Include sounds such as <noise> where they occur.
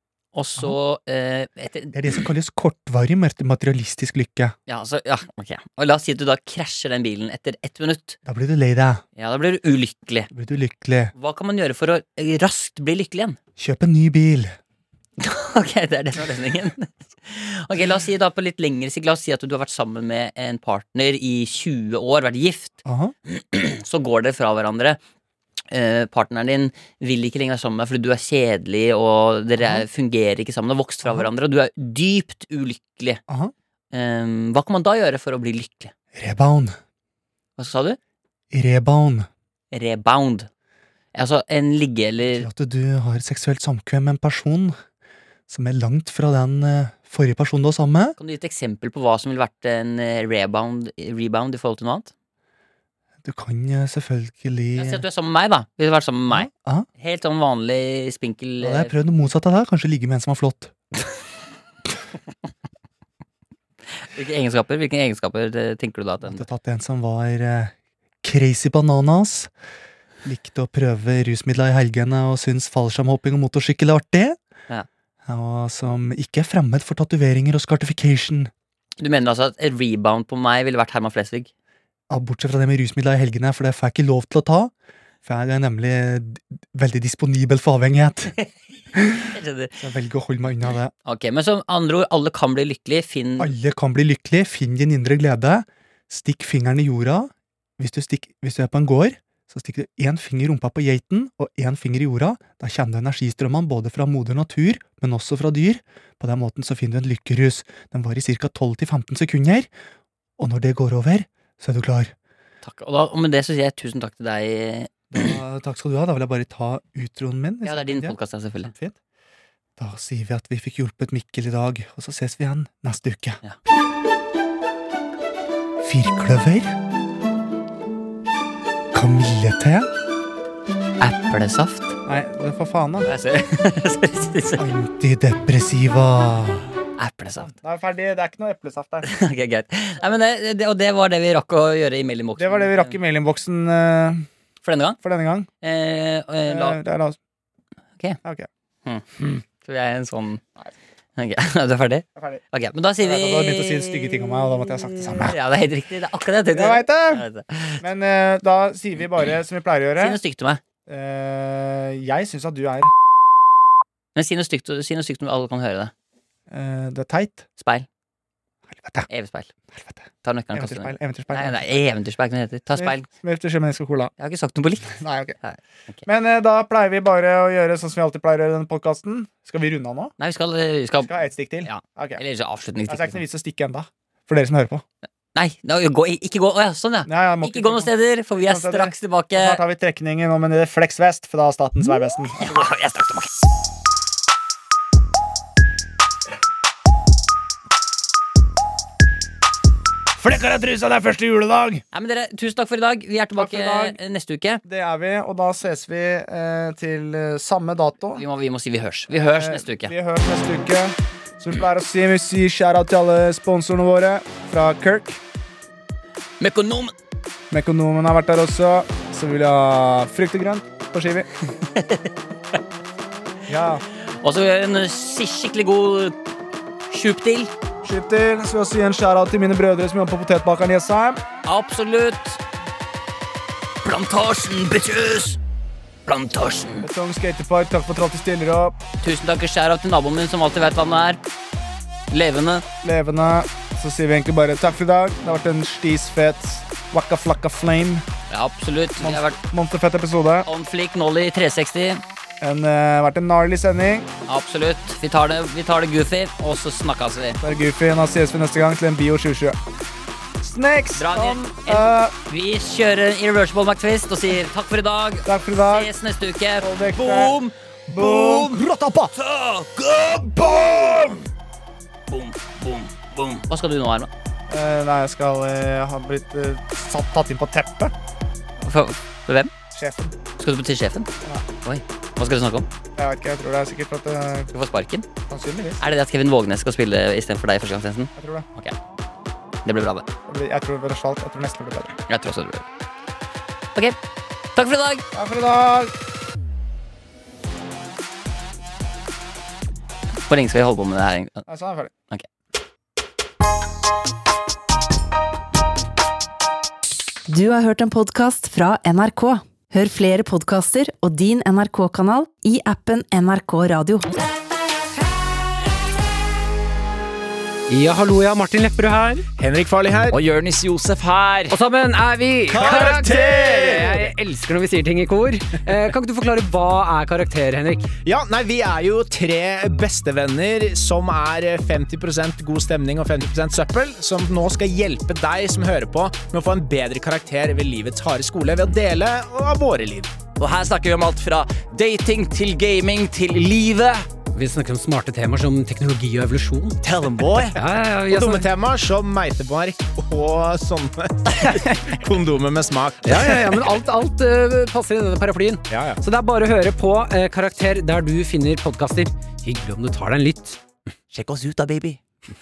og så eh, etter, Det er det som kalles kortvarig mat- materialistisk lykke. ja, så, ja, ok. Og la oss si at du da krasjer den bilen etter ett minutt. Da blir du lei deg. Ja, da blir du ulykkelig. Da blir du lykkelig. Hva kan man gjøre for å eh, raskt bli lykkelig igjen? Kjøp en ny bil. <laughs> Ok, det er det som er løsningen. Ok, La oss si da på litt lengre sikt La oss si at du har vært sammen med en partner i 20 år, vært gift. Aha. Så går dere fra hverandre. Eh, partneren din vil ikke lenger være sammen med deg fordi du er kjedelig, og dere er- fungerer ikke sammen og har vokst fra Aha. hverandre, og du er dypt ulykkelig. Aha. Eh, hva kan man da gjøre for å bli lykkelig? Rebound. Hva sa du? Rebound. Rebound. Altså en ligge eller Til at du har seksuelt samkvem med en person som er langt fra den eh, forrige personen du var sammen med. Kan du gi et eksempel på hva som ville vært en eh, rebound, rebound i forhold til noe annet? Du kan eh, selvfølgelig Jeg ser at du er sammen med meg, da. Hvis du hadde vært sammen med meg. Aha. Helt sånn vanlig Da spinkel hadde jeg prøvd det motsatte av deg. Kanskje ligge med en som er flott. eh, Hvilke egenskaper, hvilke egenskaper eh, tenker du da? At At den, du hadde tatt en som var eh, crazy bananas. Likte å prøve rusmidler i helgene og syns fallskjermhopping og motorsykkel er artig. Ja. Og som ikke er fremmed for tatoveringer og scartification. du mener altså at en rebound på meg ville vært Herman Flesvig? Ja, bortsett fra det med rusmidler i helgene, for det får jeg ikke lov til å ta. For jeg er nemlig d- veldig disponibel for avhengighet. Jeg skjønner. Så jeg velger å holde meg unna det. Ok, Men som andre ord, alle kan bli lykkelige. Finn Alle kan bli lykkelig. Finn din indre glede. Stikk fingeren i jorda. Hvis du, stikk, hvis du er på en gård, Så stikker du én finger i rumpa på geiten og én finger i jorda. Da kjenner du energistrømmene både fra moder natur, men også fra dyr. På den måten så finner du en lykkerus. Den varer i ca. 12-15 sekunder, og når det går over, så er du klar. Takk. Og, da, og med det så sier jeg tusen takk til deg. Da, takk skal du ha. Da vil jeg bare ta utroen min. hvis Ja, det er jeg din kan podkast, selvfølgelig. Kjempefint. Da sier vi at vi fikk hjulpet Mikkel i dag, og så ses vi igjen neste uke. Ja. Firkløver. Kamillete. Eplesaft. Nei, hva faen, da? Nei, sorry. Sorry, <laughs> sorry. Antidepressiva. Eplesaft. Da er vi ferdig. Det er ikke noe eplesaft der. Ok, greit. Nei, men det, det, og det var det vi rakk å gjøre i mailinnboksen. Det var det vi rakk i mailinnboksen eh, For denne gang. for denne gang. Eh, og, eh, la, Eh, det er da- Ok. Ja, ok. Jeg så jeg er en sånn Ok, <laughs> Du er ferdig? er ferdig. Ok, men da sier Jeg vi vet at du hadde begynt å si stygge ting om meg, og da måtte jeg ha sagt det samme. Ja, det er helt riktig. Det er akkurat det jeg Jeg tenkte. veit det! Jeg vet det. Men eh, da sier vi bare som vi pleier Si å gjøre. noe stygt til meg. Eh, jeg syns at du er Men si noe stygt, si noe stygt om alle kan høre det. eh, Det er teit. Speil. Helvete. Evig speil. Helvete. Ta nøkkelen og kast den. Eventyrspeil. Nei, Eventyrspeil. nei, eventyrspeil. Hva det heter Ta speil. Smør til mennesker cola. <laughs> Jeg har ikke sagt noe på likt. Nei, ok. Nei, ok. Men eh, da pleier vi bare å gjøre sånn som vi alltid pleier å gjøre i denne podkasten. Skal vi runde av nå? Nei, vi skal, vi skal Skal jeg ha ett stikk til? Ja. Ok. Eller så avslutning. Altså, det er ikke noe vits å stikke enda For dere som hører på. Nei, nå, gå, ikke gå. Å ja, sånn, ja. Nei, jeg må Ikke gå noen steder, for vi er Noen steder, ja. straks tilbake. Snart har vi trekningen om en refleksvest fra Statens vegvesen. Ja, <laughs> vi er straks tilbake. Flekker av trusa, det er første juledag! Nei, men dere, Tusen takk for i dag. Vi er Takk for i tilbake dag. eh, neste uke. Det er vi, og da ses vi eh, til eh, samme dato. Vi må, vi må si vi hørs. Vi hørs Eh, neste uke. Vi høres neste uke. Som vi pleier å si, vi sier skjæra til alle sponsorene våre. Fra Kirk. Mekonomen! Mekonomen har vært der også. Så vil jeg ha frukt og grønt på skivi. ja. Og så en eh, si- skikkelig god tjupdeal. Slipp til. Så vil jeg også gi en skjæra til mine brødre som jobber på potetbakeren i Jessheim. Absolutt. Plantasjen, bitches! Plantasjen. Betong skatepark, takk for at dere stiller opp. Tusen takk og skjær av til naboen min, som alltid vet hva han er. Levende. Levende. Så sier vi egentlig bare takk for i dag. Det har vært en stis fet wakka flakka flame. Ja, absolutt. Vi har vært Monsterfett episode. on fleek Nolly 360. En, eh, vært en gnarly sending. Absolutt. Vi tar det, vi tar det goofy, og så snakkes vi. Bare goofy. Nå ses vi neste gang til en Bio 2020. Snakes! Dra ned. om, eh, Vi kjører Irreversible McTwist og sier takk for i dag. takk for i dag. Ses neste uke. Hold vekk Boom! Boom! Rottappa! Boom, boom, boom. Hva skal du nå, Herman? Eh, nei, jeg skal eh, ha blitt eh, satt, tatt inn på teppet. For, for hvem? Sjefen. Skal du til sjefen? Oi. Hva skal du snakke om? Jeg vet ikke, jeg tror det er sikkert at eh, Skal du få sparken? Sannsynligvis. Er det det at Kevin Vågenes skal spille istedenfor deg i førstegangstjenesten? Jeg tror det. Det blir bra, det. Jeg, blir, jeg tror det blir salt. Jeg tror nesten det blir bedre. Jeg tror også det blir bra. Ok. Takk for i dag. Takk for i dag! Hvor lenge skal vi holde på med det her? egentlig? Nei, sånn er jeg ferdig. Du har hørt en podkast fra NRK. Hør flere podkaster og din NRK-kanal i appen NRK Radio. Ja, hallo, ja. Martin Lepperød her. Henrik Farley her. Og Jørnis Josef her. Og sammen er vi Jeg elsker når vi sier ting i kor. Eh, kan ikke du forklare hva er karakter, Henrik? Ja, nei, vi er jo tre bestevenner som er 50 god stemning og 50 søppel, som nå skal hjelpe deg som hører på med å få en bedre karakter ved livets harde skole ved å dele av våre liv. Og her snakker vi om alt fra dating til gaming til livet. Vi snakker om smarte temaer som teknologi og evolusjon. Tell them, boy. Ja, ja, Og dumme temaer som meitemark og sånne <laughs> kondomer med smak. ja, ja, ja, men alt, alt eh, passer i denne paraplyen. Ja, ja. Så det er bare å høre på eh, Karakter der du finner podkaster. Hyggelig om du tar deg en lytt. Sjekk oss ut da, baby.